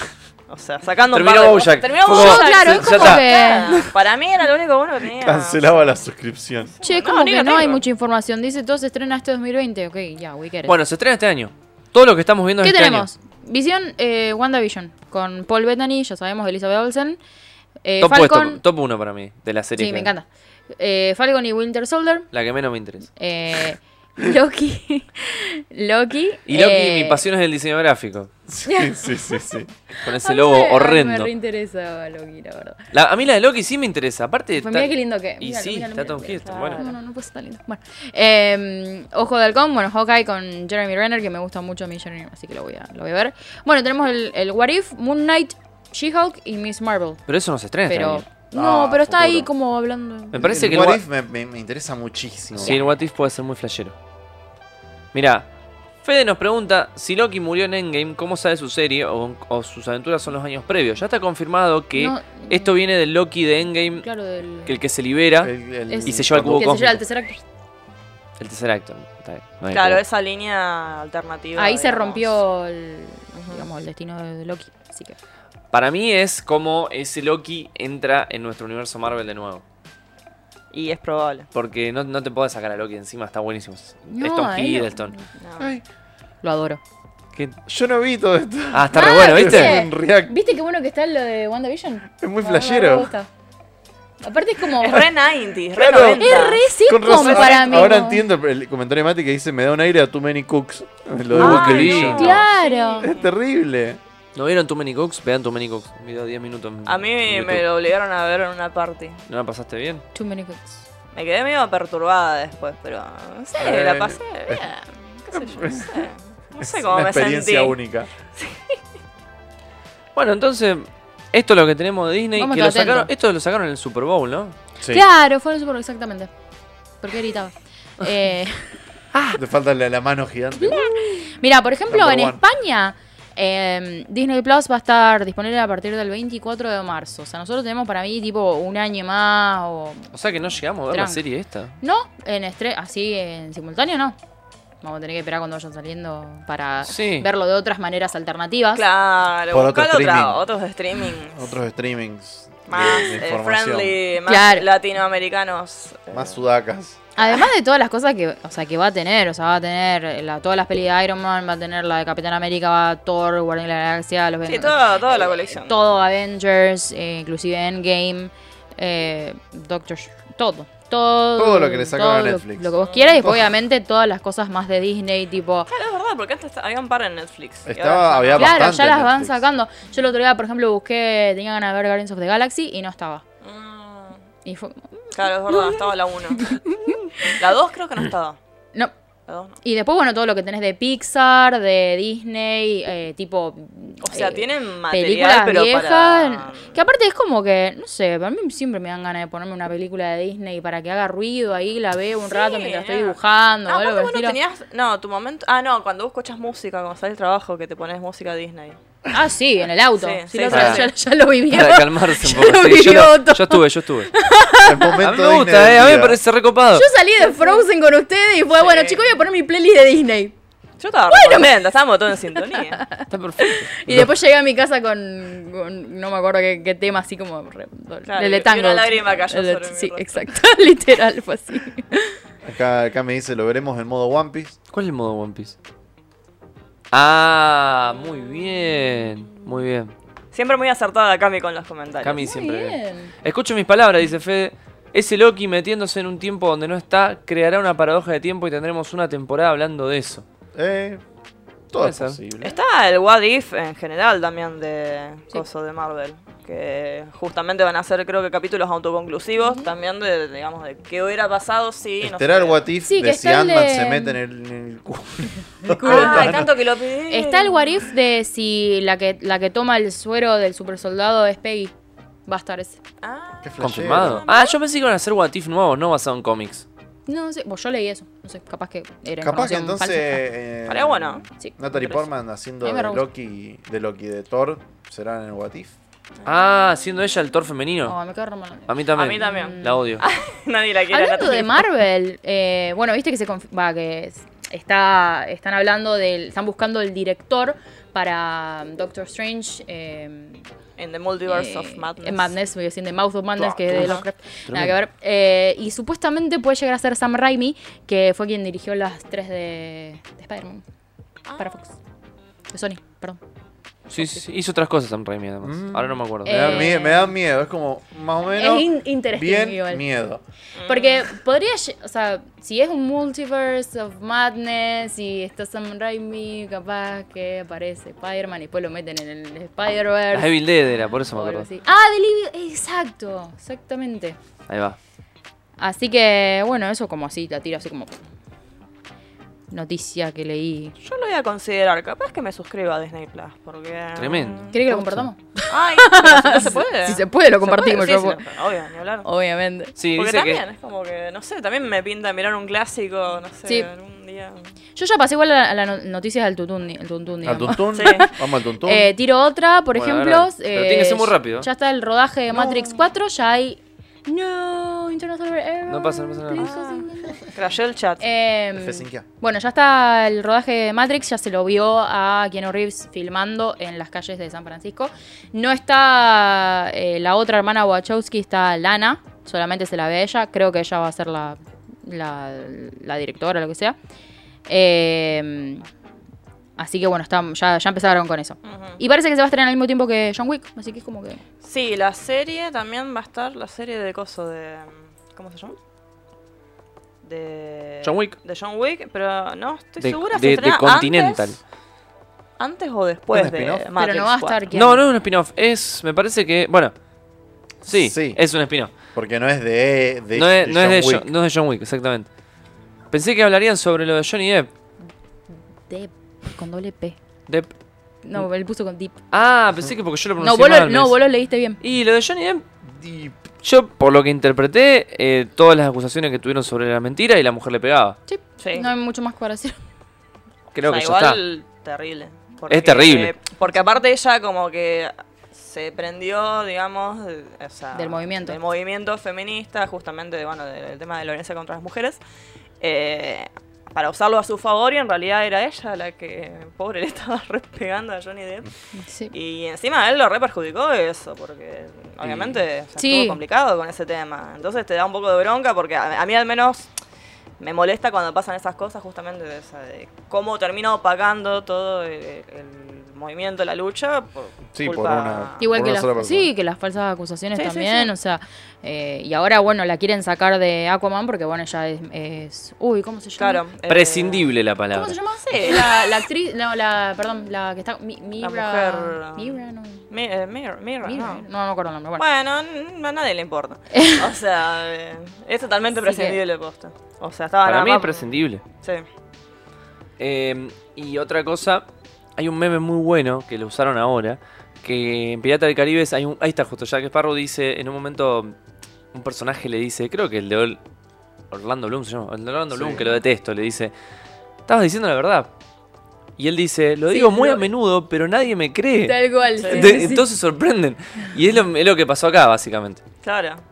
O sea, sacando Terminó un par de Bojack. Terminó Fue Yo, como- Bojack, claro, sí. es ya como está. que. Nada, Para mí era lo único bueno que tenía. Cancelaba la suscripción. Che, es No, como ni que la no hay tengo. mucha información. Dice todo se estrena este 2020. Ok, ya, we get it. Bueno, se estrena este año. Todo lo que estamos viendo es ¿Qué este año. tenemos? Visión, eh, WandaVision. Con Paul Bettany, ya sabemos, Elizabeth Olsen. Eh, top, puesto, Falcon. top 1 para mí, de la serie. sí, que- me encanta. Eh, Falcon y Winter Soldier. La que menos me interesa. Eh, Loki. Loki. Y Loki, eh, mi pasión es el diseño gráfico. Sí, sí, sí, sí. Con a ese mí logo me- a mí Me horrendo. reinteresa Loki, la verdad. La- a mí la de Loki sí me interesa. Aparte. Pues está- mira qué lindo que. Y míralo, sí, míralo, está Tom míralo. Hiddleston. Claro. Bueno. No, no, no puede estar lindo. Bueno. Eh, Ojo de Halcón, bueno, Hawkeye con Jeremy Renner, que me gusta mucho a mí Jeremy, así que lo voy a, lo voy a ver. Bueno, tenemos el, el What If, Moon Knight, She-Hulk y Miss Marvel. Pero eso no se estrena. este Pero. año. No, Ah, pero está ahí futuro. como hablando. Me parece El que el What What- If me, me- me interesa muchísimo. Sí, el What If puede ser muy flashero. Mira, Fede nos pregunta: si Loki murió en Endgame, ¿cómo sale su serie o, o sus aventuras son los años previos? Ya está confirmado que No, esto viene del Loki de Endgame, Claro, del. que el que se libera, el, El- el- Es- y se lleva el cubo que se lleva al cósmico. tercer acto. tercer acto. Está bien, no hay Claro, cubo. esa línea alternativa. Ahí se digamos. rompió el, digamos, el destino de Loki. Así que. Para mí es como ese Loki entra en nuestro universo Marvel de nuevo. Y es probable. Porque no, no te puedes sacar a Loki encima, está buenísimo. No, es Tom eh, Hiddleston. No. Ay, Lo adoro. ¿Qué? yo no vi todo esto. Ah, está re bueno, Es ¿viste? un react. ¿Viste qué bueno que está lo de WandaVision? Es muy No, flashero. me gusta. Aparte es como. Es re 90s, re Claro. 90. Es re Con sitcom razón, para mí. ahora ¿no? entiendo el comentario de Mati que dice: Me da un aire a Too Many Cooks. Lo de Ay, Wikileaks. no. Claro. Es terrible. ¿No vieron Too Many Cooks? Vean Too Many Cooks. Un video de 10 minutos. en- A mí en YouTube. me lo obligaron a ver en una party. ¿No la pasaste bien? Too many cooks. Me quedé medio perturbada después, pero no sé, Eh, la pasé bien. Qué sé yo, no sé. No sé es cómo una me experiencia sentí. única. Bueno, entonces, esto es lo que tenemos de Disney. Vamos Que a lo estar sacaron, atentos. esto lo sacaron en el Super Bowl, ¿no? Sí. Claro, fue en el Super Bowl, exactamente. Porque gritaba. Eh, Te falta la, la mano gigante. mira, por ejemplo, en Number one. España Eh, Disney Plus va a estar disponible a partir del 24 de marzo. O sea, nosotros tenemos para mí tipo un año más o... O sea que no llegamos a ver la Tranqui. serie esta. No, en estre- así en simultáneo no. Vamos a tener que esperar cuando vayan saliendo para Sí. verlo de otras maneras alternativas. Claro, Por otro buscar otra, streaming. otros streaming Otros streamings de- más de, eh, información. friendly, más Claro. latinoamericanos. Más sudacas. Además de todas las cosas que, o sea, que va a tener, o sea, va a tener la- todas las pelis de Iron Man, va a tener la de Capitán América, va a Thor, Guardián de la Galaxia, los Sí, toda, toda la colección. todo Avengers, eh, inclusive Endgame, eh, Doctor Sh- todo. Todo, Todo lo que le sacaron a todo lo- Netflix. Lo, que vos quieras y después, Todo. obviamente todas las cosas más de Disney, tipo... Claro, es verdad, porque antes había un par en Netflix. y Estaba- ahora había- ya no. Claro, bastante ya las en van Netflix. sacando. Yo el otro día, por ejemplo, busqué, tenía ganas de ver Guardians of the Galaxy y no estaba. Mm, Y fue... Claro, es verdad, estaba la 1. La 2 creo que no estaba. No, La 2 no. Y después, bueno, todo lo que tenés de Pixar, de Disney, eh, tipo... O sea, eh, tienen material, películas pero viejas. para... Que aparte es como que, no sé, para mí siempre me dan ganas de ponerme una película de Disney para que haga ruido ahí, la veo un Sí, ah. rato mientras estoy no. dibujando No, o algo aparte del vos estilo. no tenías... No, tu momento... Ah, no, cuando vos escuchas música, cuando sale el trabajo, que te pones música Disney. Ah, sí, en el auto. Sí, Sí, sí, lo otro sí, ya, sí. ya lo viví. Para calmarse un Yo poco. lo sí, yo, viví lo- otro. yo estuve, yo estuve. El momento A mí me gusta, Disney eh, a mí me del día. parece recopado. Yo salí de Frozen con ustedes y fue, bueno, chicos, voy a poner mi playlist de Disney. Yo estaba bueno. contenta, estábamos todos en sintonía. Está perfecto. Y después llegué a mi casa con, con- no me acuerdo qué, qué tema, así como re- Claro, el y de una tango. lágrima cayó El de- sobre mi Sí, rostro. exacto, literal, fue así. Acá, acá me dice, lo veremos en modo One Piece. ¿Cuál es el modo One Piece? Ah, muy bien. Muy bien. Siempre muy acertada Cami con los comentarios. Cami siempre. bien. bien. Escucho mis palabras, dice Fede. Ese Loki metiéndose en un tiempo donde no está creará una paradoja de tiempo y tendremos una temporada hablando de eso. Eh, todo Puede es ser. posible. Está el What If en general también de Sí. coso de Marvel, que justamente van a ser creo que capítulos autoconclusivos también de digamos de qué hubiera pasado si no Esperar sé. el What If Sí, que de si está el Ant-Man de- se mete en el, en el culo. Ah, hay tanto que lo pedí. Está el what if de si la que, la que toma el suero del super soldado es Peggy. Va a estar ese. Ah, Qué flashero. Confirmado. Ah, yo pensé que iban a hacer What If nuevos, no basado en cómics. No sé, bueno, yo leí eso. No sé, capaz que era Capaz que información entonces. falsa. eh, Estaría bueno. Sí. Natalie Portman haciendo A mí me de gusta. Loki, de Loki de Thor, será en el What If. Ah, siendo ella el Thor femenino. Oh, me quedo re mal. A mí también. A mí Mm. también. La odio. nadie la quiere. Hablando Natalie. de Marvel, eh, bueno, viste que se conf- va, que es- está, están hablando del. están buscando el director para um, Doctor Strange. eh, en The Multiverse Eh, of Madness. eh, Madness, voy a decir, The Mouth of Madness, Tua, que es tua. de Lovecraft. Nada que ver. Eh, y supuestamente puede llegar a ser Sam Raimi, que fue quien dirigió las tres de, de Spider-Man. Ah. Para Fox. De Sony, perdón. Sí, sí, sí, hizo otras cosas Sam Raimi además. Mm. Ahora no me acuerdo. Me, da Eh, mie- me da miedo, es como más o menos. es in- interesting bien igual. miedo. Porque podría, lle- o sea, si es un multiverse of madness y está Sam Raimi, capaz que aparece Spider-Man y después lo meten en el La Spider-Verse. Evil Dead era, por eso o me algo acuerdo. así. Ah, Delivio, exacto, exactamente. Ahí va. Así que, bueno, eso como así, la tiro así como noticia que leí. Yo lo voy a considerar, capaz que me suscriba a Disney Plus, porque... mm, Tremendo. ¿Querés que lo compartamos? Ay, pero si no se puede. Si se puede, lo compartimos. Sí, yo sí, puedo. no, obvio, ni hablar. Obviamente. Oh, Sí, porque dice también que. es como que, no sé, también me pinta mirar un clásico, no sé, Sí. algún día. Yo ya pasé igual a las noticias del tutún, el tutún, Al digamos. tuntún, Sí. vamos al tuntún. Eh, tiro otra, por Bueno, ejemplo. eh, dale. Pero tiene que ser muy rápido. Ya está el rodaje de Matrix 4, ya hay. No, International Air. No pasa, no pasa nada. Crashó el chat. Eh, F5 ya. bueno, ya está el rodaje de Matrix, ya se lo vio a Keanu Reeves filmando en las calles de San Francisco. No está eh, la otra hermana Wachowski, está Lana, solamente se la ve a ella, creo que ella va a ser la, la, la directora, lo que sea. Eh, así que bueno, está, ya, ya empezaron con eso. Ujú. Y parece que se va a estrenar al mismo tiempo que John Wick, así que es como que... Sí, la serie también va a estar, la serie de coso de... ¿Cómo se llama? De... John Wick. De John Wick, pero no estoy De, segura de- de estrenaba Continental. Antes, antes o después ¿Un de spin-off? Pero Matrix no va a estar... 4. Keanu. No, no es un spin-off. Es. Me parece que. Bueno. Sí, Sí. es un spin-off. Porque no es de. de No es, de no, es John de Wick. John, no es de John Wick, exactamente. Pensé que hablarían sobre lo de Johnny Depp. Deep, con doble P. Depp. No, él puso con Deep. Ah, pensé que porque yo lo No, pronuncié vos lo, mal, me no, dice. vos lo leíste bien. Y lo de Johnny Depp, y yo por lo que interpreté, eh, todas las acusaciones que tuvieron sobre la mentira y la mujer le pegaba. Sí. Sí. No hay mucho más que para decir. Creo O sea, que ya está. igual terrible. Porque- terrible. Porque aparte ella como que se prendió, digamos, o sea, Del movimiento. Del movimiento feminista, justamente de, bueno, del tema de la violencia contra las mujeres, eh, para usarlo a su favor y en realidad era ella la que, pobre, le estaba re pegando a Johnny Depp. Sí. Y encima a él lo re perjudicó eso, porque obviamente o sea, Sí. estuvo complicado con ese tema. Entonces te da un poco de bronca, porque a, a mí al menos me molesta cuando pasan esas cosas, justamente de, esa- de cómo termina opacando todo el, el movimiento, la lucha. Por Sí, por culpa... una- Igual Por que una las, sola persona. sí, que las falsas acusaciones Sí, sí, también, sí. o sea, eh, y ahora, bueno, la quieren sacar de Aquaman porque, bueno, ya es, es- uy, ¿cómo se llama? Claro. eh, Prescindible la ¿Cómo palabra. se llama? Sí, la, la actriz, no, la, perdón, la que está, Mi- La Mira, mujer. Mira, no, Mi- eh, Mirror, Mirror, Mira, no. no, no me acuerdo el nombre, bueno. Bueno, n- a nadie le importa. O sea, eh, es totalmente Así que- prescindible posta. O sea, estaba Para nada mí más- es prescindible. Sí. Eh, y otra cosa, hay un meme muy bueno que lo usaron ahora, que en Pirata del Caribe es- hay un, ahí está justo Jack Sparrow dice, en un momento un personaje le dice, creo que el de Ol- Orlando Bloom se llama, el de Orlando Sí. Bloom que lo detesto, le dice, estabas diciendo la verdad. Y él dice, lo Sí, digo muy lo- a menudo, pero nadie me cree. Tal cual. Sí. sí, De- sí, sí. entonces sorprenden. Y es lo, es lo que pasó acá, básicamente. Claro.